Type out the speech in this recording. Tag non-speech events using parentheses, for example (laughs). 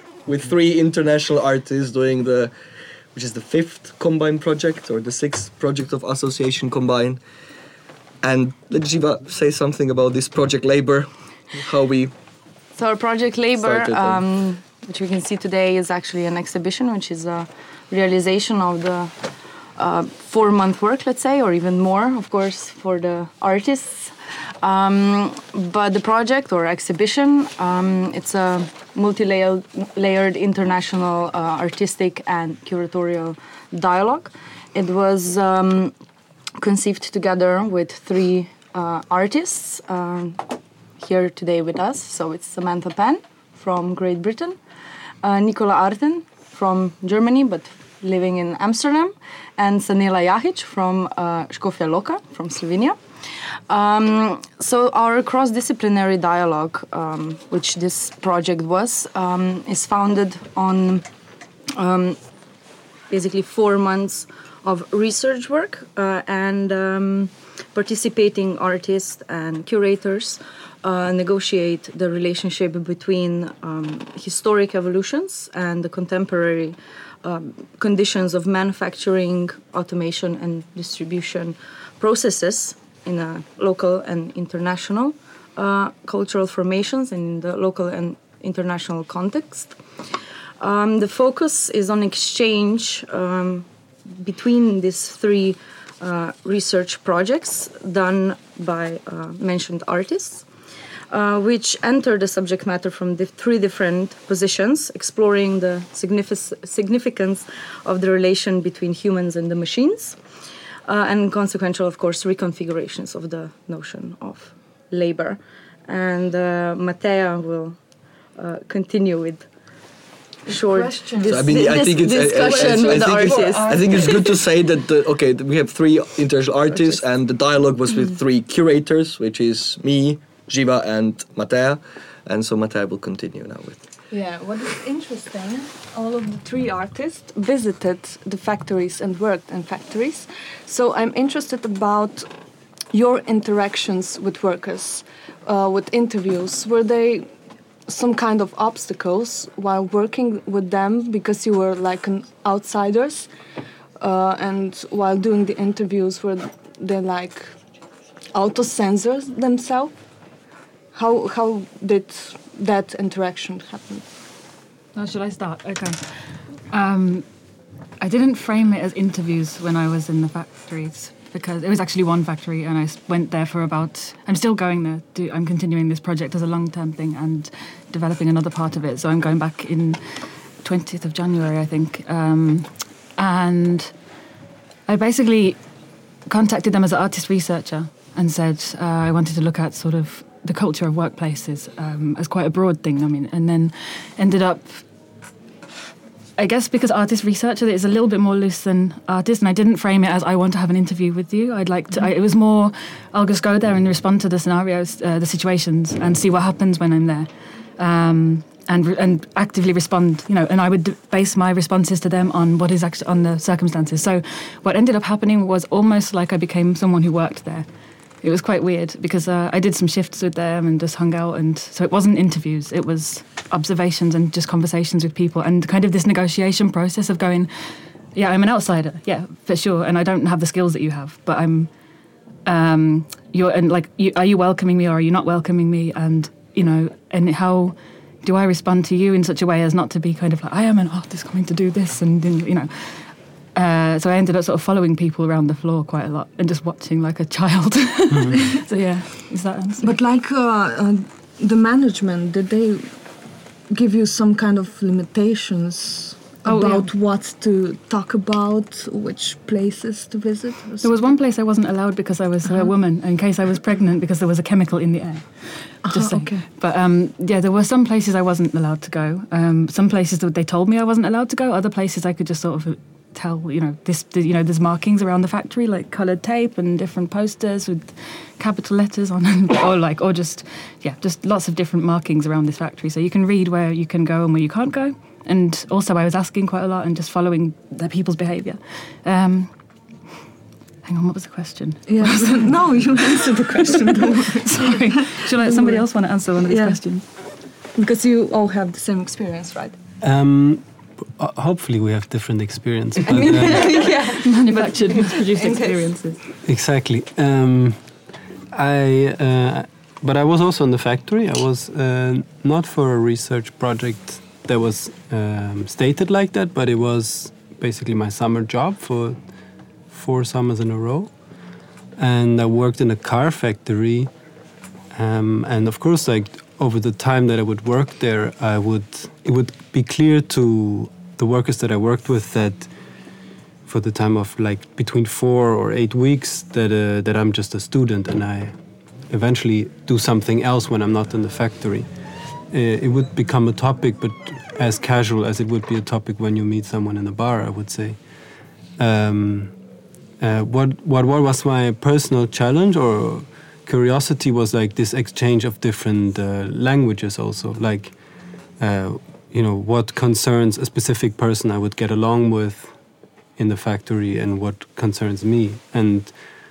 with three international artists doing the, which is the fifth Combine project or the sixth project of Association Combine. And let Jiva say something about this project labor, how we. So our project labor, um, which we can see today, is actually an exhibition, which is a realization of the uh, four-month work, let's say, or even more, of course, for the artists. Um, but the project or exhibition, um, it's a multi-layered layered international uh, artistic and curatorial dialogue. It was um, conceived together with three uh, artists um, here today with us. So it's Samantha Penn from Great Britain, uh, Nicola Arten from Germany, but living in Amsterdam, and Sanela Jahic from uh, Škofja Loka, from Slovenia. Um, so our cross-disciplinary dialogue, um, which this project was, um, is founded on um, basically four months of research work uh, and um, participating artists and curators uh, negotiate the relationship between um, historic evolutions and the contemporary um, conditions of manufacturing, automation, and distribution processes in a local and international uh, cultural formations in the local and international context. Um, the focus is on exchange um, between these three uh, research projects done by uh, mentioned artists, uh, which enter the subject matter from the three different positions, exploring the signific- significance of the relation between humans and the machines, uh, and consequential, of course, reconfigurations of the notion of labor. And uh, Matea will uh, continue with short Question. So, I mean, I think it's I- I- discussion I, with the think it's, artists. I think it's good to say that the, okay, we have three international artists, and the dialogue was with three curators, which is me, Jiva, and Matea, and so Matea will continue now with. Yeah, what is interesting, all of the three artists visited the factories and worked in factories. So I'm interested about your interactions with workers, uh, with interviews. Were they some kind of obstacles while working with them because you were like an outsiders? Uh, and while doing the interviews, were they like auto censors themselves? How, how did that interaction happen? Now, should I start? Okay. Um, I didn't frame it as interviews when I was in the factories because it was actually one factory, and I went there for about. I'm still going there. Do, I'm continuing this project as a long-term thing and developing another part of it. So I'm going back in 20th of January, I think, um, and I basically contacted them as an artist researcher and said uh, I wanted to look at sort of the culture of workplaces um, as quite a broad thing. I mean, and then ended up. I guess because artist researcher is a little bit more loose than artist, and I didn't frame it as I want to have an interview with you. I'd like to. I, it was more I'll just go there and respond to the scenarios, uh, the situations, and see what happens when I'm there, um, and and actively respond. You know, and I would base my responses to them on what is actually on the circumstances. So, what ended up happening was almost like I became someone who worked there. It was quite weird because uh, I did some shifts with them and just hung out, and so it wasn't interviews; it was observations and just conversations with people, and kind of this negotiation process of going, "Yeah, I'm an outsider, yeah, for sure, and I don't have the skills that you have, but I'm, um, you're and like, you, are you welcoming me or are you not welcoming me, and you know, and how." Do I respond to you in such a way as not to be kind of like I am an artist coming to do this and you know uh, so I ended up sort of following people around the floor quite a lot and just watching like a child. (laughs) so yeah, is that answer? But like uh, uh, the management, did they give you some kind of limitations Oh, yeah. about what to talk about, which places to visit? There was one place I wasn't allowed because I was a woman, in case I was pregnant because there was a chemical in the air. Just Uh-huh, okay. But um, yeah, there were some places I wasn't allowed to go. Um, some places that they told me I wasn't allowed to go. Other places I could just sort of tell, you know, this, you know, there's markings around the factory like coloured tape and different posters with capital letters on, them, (laughs) or like, or just yeah, just lots of different markings around this factory, so you can read where you can go and where you can't go. And also, I was asking quite a lot and just following the people's behaviour. Um, Hang on, what was the question? Yes. (laughs) no, you answered the question. (laughs) Sorry. Should I, somebody else want to answer one of these Yeah. questions? because you all have the same experience, right? Um, ho- hopefully, we have different experience. (laughs) But, uh, yeah. Manufactured, mass-produced experiences. exactly. Um, I, uh, but I was also in the factory. I was uh, not for a research project that was um, stated like that, but it was basically my summer job for four summers in a row. And I worked in a car factory. Um, and of course, like over the time that I would work there, I would it would be clear to the workers that I worked with that for the time of like between four or eight weeks that uh, that I'm just a student and I eventually do something else when I'm not in the factory. Uh, it would become a topic, but as casual as it would be a topic when you meet someone in a bar, I would say. Um, uh, what what what was my personal challenge or curiosity was like this exchange of different uh, languages also like uh, you know what concerns a specific person I would get along with in the factory and what concerns me. And